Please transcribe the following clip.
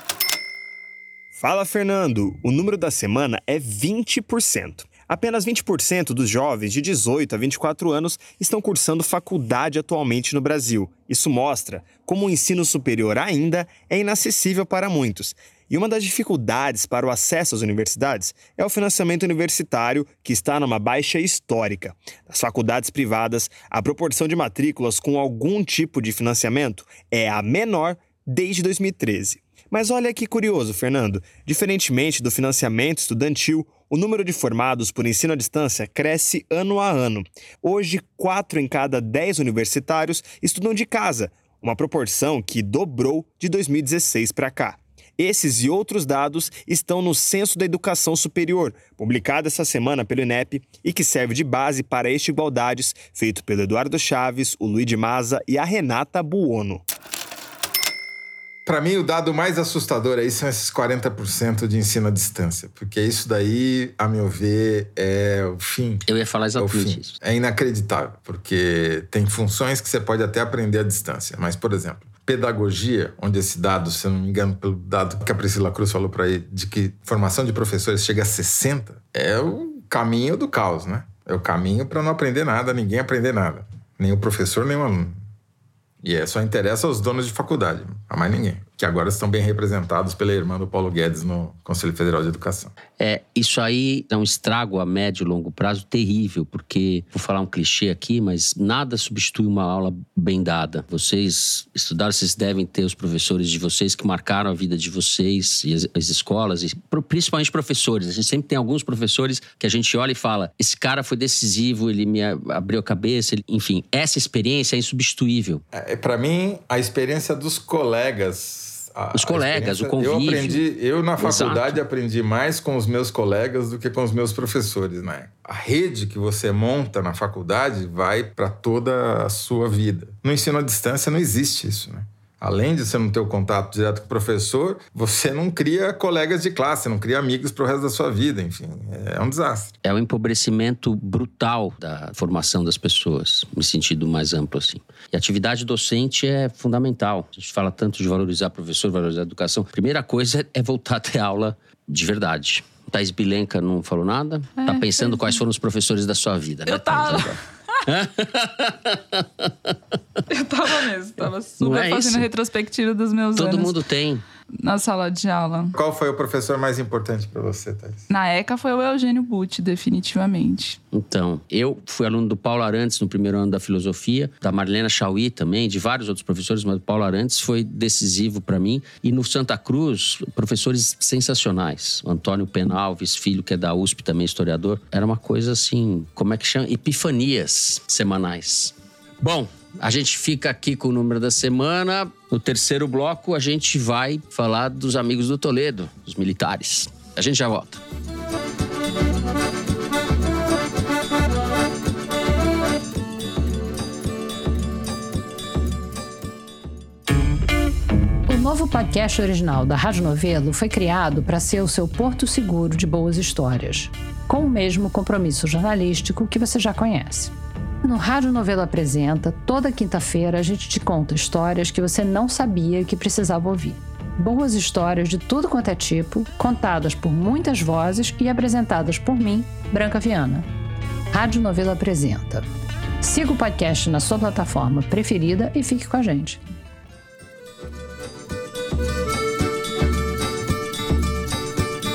Fala, Fernando. O número da semana é 20%. Apenas 20% dos jovens de 18 a 24 anos estão cursando faculdade atualmente no Brasil. Isso mostra como o ensino superior ainda é inacessível para muitos. E uma das dificuldades para o acesso às universidades é o financiamento universitário, que está numa baixa histórica. Nas faculdades privadas, a proporção de matrículas com algum tipo de financiamento é a menor desde 2013. Mas olha que curioso, Fernando. Diferentemente do financiamento estudantil, o número de formados por ensino à distância cresce ano a ano. Hoje, 4 em cada 10 universitários estudam de casa, uma proporção que dobrou de 2016 para cá. Esses e outros dados estão no Censo da Educação Superior, publicado essa semana pelo INEP e que serve de base para este Igualdades, feito pelo Eduardo Chaves, o Luiz de Maza e a Renata Buono. Para mim, o dado mais assustador aí são esses 40% de ensino à distância, porque isso daí, a meu ver, é o fim. Eu ia falar É o exatamente fim. isso. É inacreditável, porque tem funções que você pode até aprender à distância, mas, por exemplo, pedagogia, onde esse dado, se eu não me engano, pelo dado que a Priscila Cruz falou para aí, de que formação de professores chega a 60, é o caminho do caos, né? É o caminho para não aprender nada, ninguém aprender nada. Nem o professor, nem o aluno. E é, só interessa aos donos de faculdade, a mais ninguém. Que agora estão bem representados pela irmã do Paulo Guedes no Conselho Federal de Educação. É, isso aí é um estrago a médio e longo prazo terrível, porque, vou falar um clichê aqui, mas nada substitui uma aula bem dada. Vocês estudaram, vocês devem ter os professores de vocês que marcaram a vida de vocês e as, as escolas, e principalmente professores. A gente sempre tem alguns professores que a gente olha e fala: esse cara foi decisivo, ele me abriu a cabeça, ele... enfim, essa experiência é insubstituível. É, para mim, a experiência dos colegas os colegas, o convívio. Eu aprendi, eu na faculdade Exato. aprendi mais com os meus colegas do que com os meus professores, né? A rede que você monta na faculdade vai para toda a sua vida. No ensino à distância não existe isso, né? Além de você não ter o contato direto com o professor, você não cria colegas de classe, não cria amigos para o resto da sua vida, enfim, é um desastre. É um empobrecimento brutal da formação das pessoas, no sentido mais amplo assim. E a atividade docente é fundamental. A gente fala tanto de valorizar o professor, valorizar a educação. Primeira coisa é voltar a ter aula de verdade. Thais Bilenca não falou nada? É, tá pensando quais foram os professores da sua vida, né? Eu tava. Eu tava mesmo, tava super é fazendo isso? retrospectiva dos meus Todo anos. mundo tem na sala de aula. Qual foi o professor mais importante para você, Thais? Na ECA foi o Eugênio Butti, definitivamente. Então, eu fui aluno do Paulo Arantes no primeiro ano da filosofia, da Marlena Chauí também, de vários outros professores, mas o Paulo Arantes foi decisivo para mim. E no Santa Cruz, professores sensacionais. O Antônio Penalves, filho que é da USP também, historiador. Era uma coisa assim, como é que chama? Epifanias semanais. Bom, a gente fica aqui com o número da semana. No terceiro bloco, a gente vai falar dos amigos do Toledo, os militares. A gente já volta. O novo podcast original da Rádio Novelo foi criado para ser o seu porto seguro de boas histórias, com o mesmo compromisso jornalístico que você já conhece. No Rádio Novela Apresenta, toda quinta-feira a gente te conta histórias que você não sabia que precisava ouvir. Boas histórias de tudo quanto é tipo, contadas por muitas vozes e apresentadas por mim, Branca Viana. Rádio Novela Apresenta. Siga o podcast na sua plataforma preferida e fique com a gente.